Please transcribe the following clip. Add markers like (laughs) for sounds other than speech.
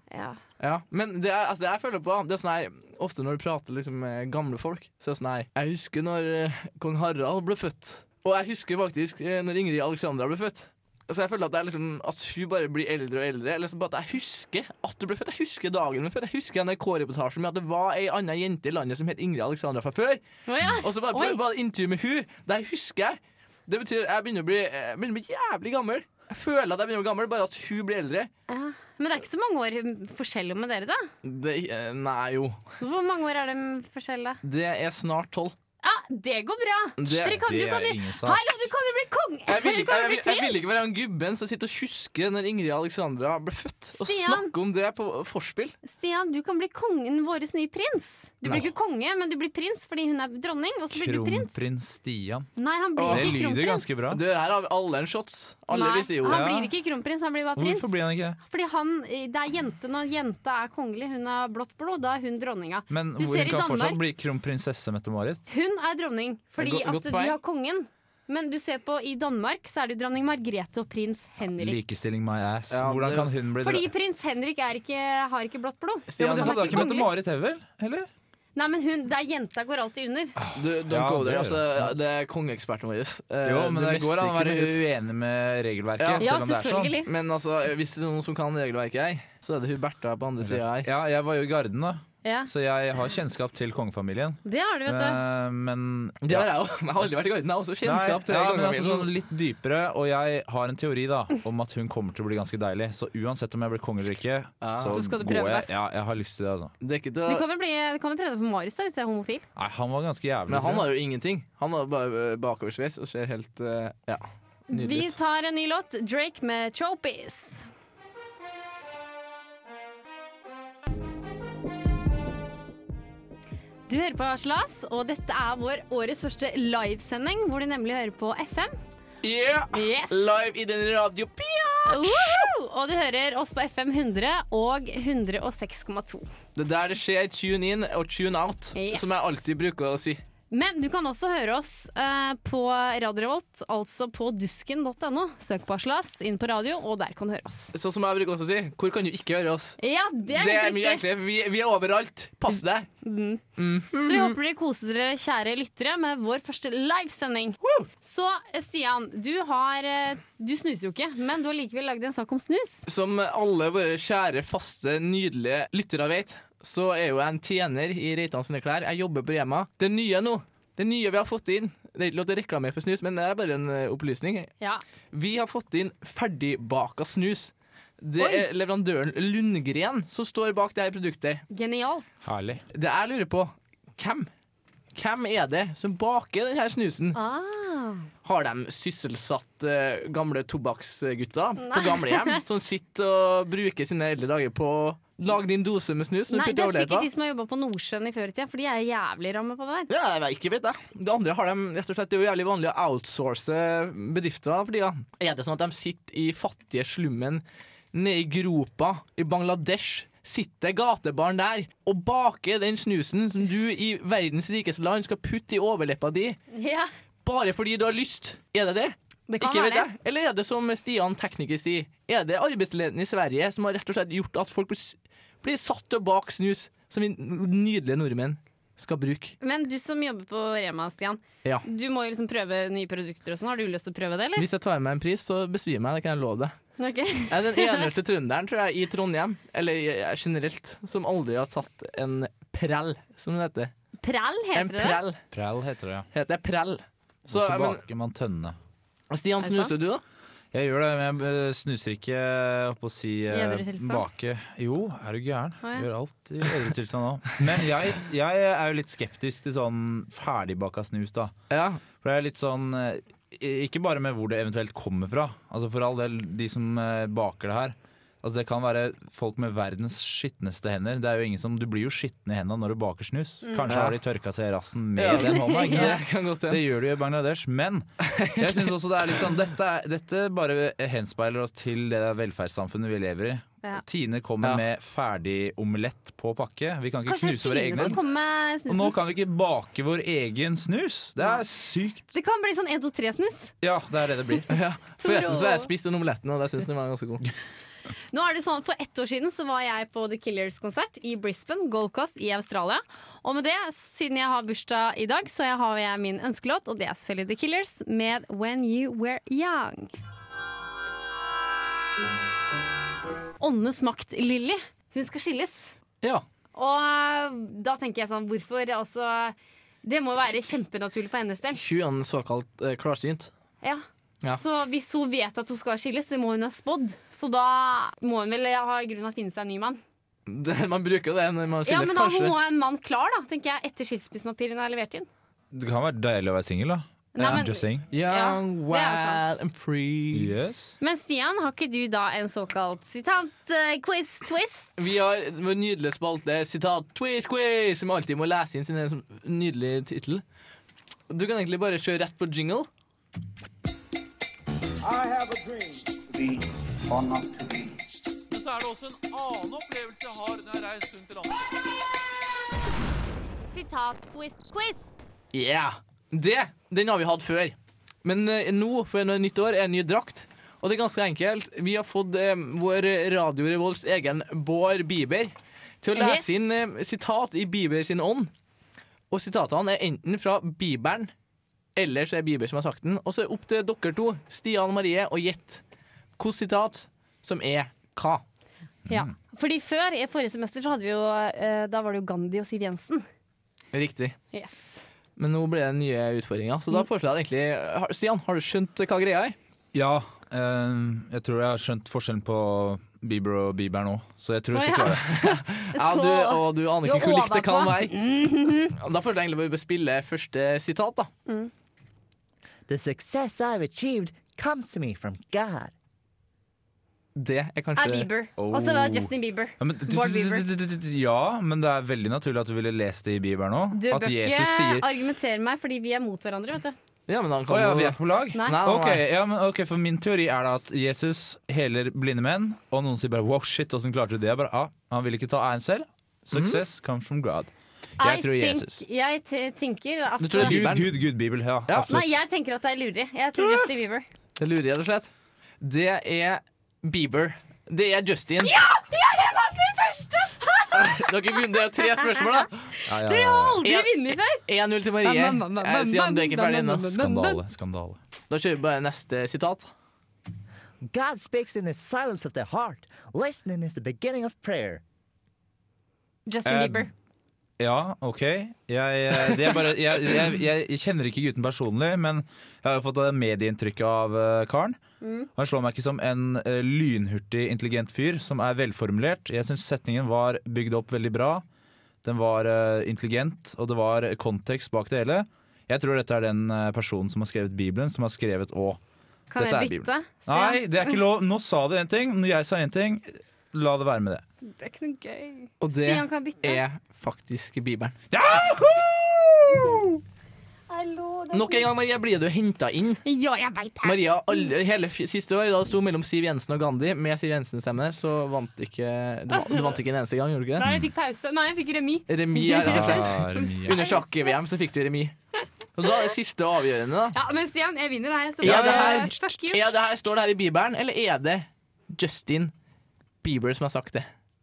Ja. Ja, men det, er, altså, det jeg føler på Det er sånn her, Ofte når du prater liksom, med gamle folk Så er det sånn her Jeg husker når eh, kong Harald ble født Og jeg husker faktisk eh, når Ingrid Alexandra ble født Altså jeg føler at, det er liksom, at hun bare blir eldre og eldre. Eller så bare at jeg husker at hun ble født. Jeg husker dagen hun ble født. Jeg husker NRK-reportasjen med at det var ei anna jente i landet som het Ingrid Alexandra fra før. Å ja. Og så var Oi. det var det intervju med hun Det husker jeg. Det betyr jeg begynner å bli, jeg begynner å bli jævlig gammel. Jeg føler at jeg begynner å bli gammel, bare at hun blir eldre. Ja. Men det er ikke så mange år forskjell med dere, da? Det, eh, nei, jo. Hvor mange år er det forskjell, da? Det er snart tolv. Ja, det går bra! Det- dere kan, det du kan er jo ingen sak. Hallo, du kan jo bli kong! Jeg (laughs) vil, Du ikke, kan jeg, jo vil, bli jeg vil prins! ikke være han gubben som sitter og husker når Ingrid Alexandra ble født, og Stian. snakke om det på forspill. Stian, du kan bli kongen vår nye prins. Du blir ikke konge, men du blir prins fordi hun er dronning. Og så blir du prins. Kronprins Stian. Nei, han blir Det ikke lyder kronprins. ganske bra. Du, her har vi alle en shots. Alle Nei, visste jo han Ja. blir ikke kronprins, han blir bare prins. Hvorfor blir han ikke det? Fordi han, det er jente når jenta er kongelig, hun er blått blod, da er hun dronninga. Men Du hvor ser i hun kan fortsatt Danmark. bli kronprinsesse Mette-Marit. Hun er dronning fordi Godt- godt at du poeng. har kongen. Men du ser på i Danmark, så er det dronning Margrethe og prins Henrik. Likestilling my ass. Ja, Hvordan det- kan hun bli Fordi dronning? prins Henrik er ikke, har ikke blått blod. Ja, men Stian, han det er hadde da ikke ikke kongelig. Mette-Marit heller? Eller? Nei, men hun, det er jenta går alltid Ah, under. Du, don't Ja, go det there. gjør Altså, det. Ja. det er kongeeksperten vår. Eh, Jo, men du det går messer an å ikke være med gutt. uenig med regelverket, Ja. Ja, selv om det er sånn. selvfølgelig. Men altså, hvis det er noen som kan regelverket her, så er det hun Bertha på andre sida her. Ja, jeg var jo i garden, da, Ja, så jeg har kjennskap til kongefamilien. det har du, vet du. Eh, Men Det har jeg òg. (laughs) Jeg har aldri vært i Garden. Jeg har også kjennskap til Nei, ja, men altså, sånn kongefamilien. litt dypere, og jeg har en teori da om at hun kommer til å bli ganske deilig. Så uansett om jeg blir konge eller ikke, Ja. så Så skal du går prøve jeg. Ja, jeg har lyst til det. Altså. Det er ikke Du det. kan jo, bli, kan jo prøve deg på Marius da, hvis du er homofil. Nei, han var ganske jævlig. Men han har jo ingenting. Han har bare eh, bakoversveis og ser helt eh, ja, Vi nydelig ut. tar en ny låt, Drake med 'Trophies'. Du hører på Slas, og dette er vår årets første livesending, hvor du nemlig hører på FM. Yeah! Yes! Live i den radio... Woohoo! Og du hører oss på FM 100 og 106,2. Det er der det skjer. Tune in og tune out, Yes. som jeg alltid bruker å si. Men du kan også høre oss eh, på Radio Revolt, altså på dusken.no. Søk på Slas inn på radio, og der kan du høre oss. Sånn som jeg bruker også å si. Hvor kan du ikke høre oss? Ja, det er, Det er helt mye riktig. enklere. Vi, vi er overalt. Pass deg. Så vi håper dere koser dere, kjære lyttere, med vår første livesending. Så eh, Stian, du har eh, Du snuser jo ikke, men du har likevel lagd en sak om snus. Som alle våre kjære, faste, nydelige lyttere vet, så er jo jeg en tjener i Reitan sine klær. Jeg jobber på Rema. Det nye nå, det nye vi har fått inn Det er ikke lov til å reklamere for snus, men det er bare en eh, opplysning. Ja. Vi har fått inn ferdigbaka snus. Det Oi. er leverandøren Lundgren som står bak det her produktet. Genialt. Herlig. Det jeg lurer på, hvem? Hvem er det som baker denne snusen? Ah. Har de sysselsatt eh, gamle tobakksgutter på gamlehjem som sitter og bruker sine eldre dager på å lage din dose med snus? Nei, det er sikkert de de som har jobba på Nordsjøen i før i tida, for de er jævlig ramme på det der. ja, jeg vet ikke, vet jeg. Det andre har de rett og slett, det er jo jævlig vanlig å outsource eh, bedrifter for tida. Er det sånn at de sitter i fattige slummen nede i gropa i Bangladesh? Sitter gatebarn der og baker den snusen som du i verdens rikeste land skal putte i overleppa di Ja. bare fordi du har lyst? Er det det? Det kan ikke være vet det. jeg. Eller er det som Stian tekniker sier, er det arbeidsledigheten i Sverige som har rett og slett gjort at folk blir, s- blir satt til å bake snus, som vi nydelige nordmenn skal bruke? Men du som jobber på Rema, Stian. Ja. Du må jo liksom prøve nye produkter og sånn. Har du lyst til å prøve det, eller? Hvis jeg tar med en pris, så besvimer jeg, det kan jeg love deg. Ok. Jeg er (laughs) den eneste trønderen, tror jeg, i Trondheim, eller i- generelt, som aldri har tatt en prell, som det heter. Prell En heter det. prell Præl heter det, ja. heter prell. Så, Så, men, baker man tønne. Stian, det sant? snuser du, da? Jeg gjør det, men jeg eh, snuser ikke jeg holdt på å si eh, I edru tilstand? bake. Jo, er du gæren? ja. Gjør alt i edru tilstand nå. Men jeg, jeg er jo litt skeptisk til sånn ferdigbaka snus, da. Ja. For det er litt sånn eh, Ikke bare med hvor det eventuelt kommer fra. Altså For all del, de som eh, baker det her. Altså Det kan være folk med verdens skitneste hender. Det er jo ingen som, Du blir jo skitten i hendene når du baker snus. Mm. Kanskje har de tørka seg i rassen med Ja. den (laughs) hånda. Ikke Det (laughs) det? kan godt Det hende. gjør du jo i Bangladesh, men jeg synes også det er litt sånn dette, er, dette bare henspeiler oss til det der velferdssamfunnet vi lever i. Ja. Tine kommer Ja. med ferdig omelett på pakke. Vi kan ikke Kanskje det knuse er våre Tine egne. som kommer med Og nå snusen. kan vi ikke bake vår egen snus! Det er sykt. Det kan bli sånn 1, 2, 3-snus. Ja, det er det det blir. (laughs) Ja. Forresten så har jeg spist den omeletten, og det syns den var ganske god. Nå er det sånn, For ett år siden så var jeg på The Killers konsert i Brisbane, Gold Coast i Australia. Og med det, siden jeg har bursdag i dag, så jeg har jeg min ønskelåt, og det er selvfølgelig The Killers med When You Were Young. Åndenes makt, Lilly. Hun skal skilles. Ja. Og eh, da tenker jeg sånn, hvorfor altså Det må være kjempenaturlig for hennes del. Hun er en såkalt eh, klarsynt. (laughs) Ja. Ja. Så hvis hun vet at hun skal skilles, det må hun ha spådd. Så da må hun vel ha grunn til å finne seg en ny mann. Det, man bruker jo det når man Ja, skilles, men da kanskje. må hun ha en mann klar, da, tenker jeg, etter skilsmissepapirene er levert inn. Det kan være deilig å være singel, da. Eh, Nei, men- Just saying. Ja, Young, det er sant. wild and free. Yes. Men Stian, har ikke du da en såkalt eh, sitat-quiz-twist? Vi har vår nydelige spalte sitat quiz quiz, som alltid må lese inn sin egen som- nydelige tittel. Du kan egentlig bare kjøre rett på jingle. Så er det også en annen opplevelse jeg har når jeg reiser rundt i landet. Sitat-twist-quiz. Yeah. Det, den har vi hatt før. Men eh, nå, for noe nytt år, er en ny drakt. Og det er ganske enkelt. Vi har fått eh, vår Radio Revolts egen Bård Bieber til å Yes. lese inn eh, sitat i Bieber sin ånd. Og sitatene er enten fra Bibelen, eller så er Bieber som har sagt den. Og så er det opp til dere to, Stian Marie og Gjett, hvilket sitat som er hva. Ja. Mm. Fordi før, i forrige semester, så hadde vi jo eh, Da var det jo Gandhi og Siv Jensen. Riktig. Yes. Men nå ble det nye utfordringer, så da foreslår jeg egentlig har- Stian, har du skjønt hva greia er? Ja, eh, jeg tror jeg har skjønt forskjellen på Bieber og Bieber nå, så jeg tror Å, jeg skal ja. klare det. Ja, Så- Mhm. du, og du aner Du ikke hvor likt det kan overpå. være. Da får du egentlig bare spille første sitat, da. The success I've achieved comes to me from God. Det er kanskje Er Bieber. Og så var det Justin Bieber. (laughs) Ja men, Bård Bieber. ja, men det er veldig naturlig at du ville lest det i Bieber nå. Du At bør ikke Jesus sier argumentere meg, fordi vi er mot hverandre, vet du. Ja, men han Å kan ja, jo vi er på lag? Nei. Nei, nei, Ok, nei. ja, men, ok, for min teori er da at Jesus heler blinde menn, og noen sier bare 'wow, shit, åssen klarte du det?' Jeg bare, ah, han vil ikke ta æren selv. Success comes from God. Jeg I tror think- Jesus. Jeg te- tenker at Du tror det er Gud, Bibelen? Gud, Gud, Bibel. Ja, Ja. absolutt. Nei, jeg tenker at det er lureri. Jeg tror Justin Bieber. Det lurer jeg rett og slett. Det er Bieber. Det er Justin. (laughs) Dere begynner, det er tre spørsmål, da. Ja, ja, Jeg ja. har aldri Jeg- vunnet før! 1-0 til Marie. Bam, bam, bam, Eh, Stian, du er ikke bam, ferdig bam, ennå. bam, bam. Skandale, skandale. Da kjører vi bare neste sitat. God speaks in the silence of the heart. Listening is the beginning of prayer. Justin Eh, Bieber. Ja, OK. Jeg, eh, det er bare, jeg, jeg, jeg kjenner ikke gutten personlig, men jeg har jo fått eh, medieinntrykk av eh, karen. Han slår meg ikke som en eh, lynhurtig, intelligent fyr som er velformulert. Jeg syns setningen var bygd opp veldig bra. Den var eh, intelligent, og det var kontekst bak det hele. Jeg tror dette er den eh, personen som har skrevet Bibelen, som har skrevet Å. Kan dette jeg er bytte? Stian? Nei, det er ikke lov. Nå sa du én ting, når jeg sa én ting. La det være med det. Det er ikke noe gøy. Og det Stian kan bytte. er faktisk Bibelen. Hallo, det er- Nok en gang, Marie, blir du henta inn. Ja, jeg veit det! Maria, alle, hele f- siste år, da det sto mellom Siv Jensen og Gandhi, med Siv Jensens stemme, så vant ikke Du, va- du vant ikke en eneste gang, gjorde du ikke det? Nei, jeg fikk pause. Nei, jeg fikk remis. Remis, ja, rett og slett. Ah, Remi, ja. Under sjakk-VM så fikk du remis. Og da er det siste og avgjørende, da. Ja, men Stian, jeg vinner her. Så Ja, bare det fuck you. Er det her, står det her i Bibelen, eller er det Justin Bieber som har sagt det?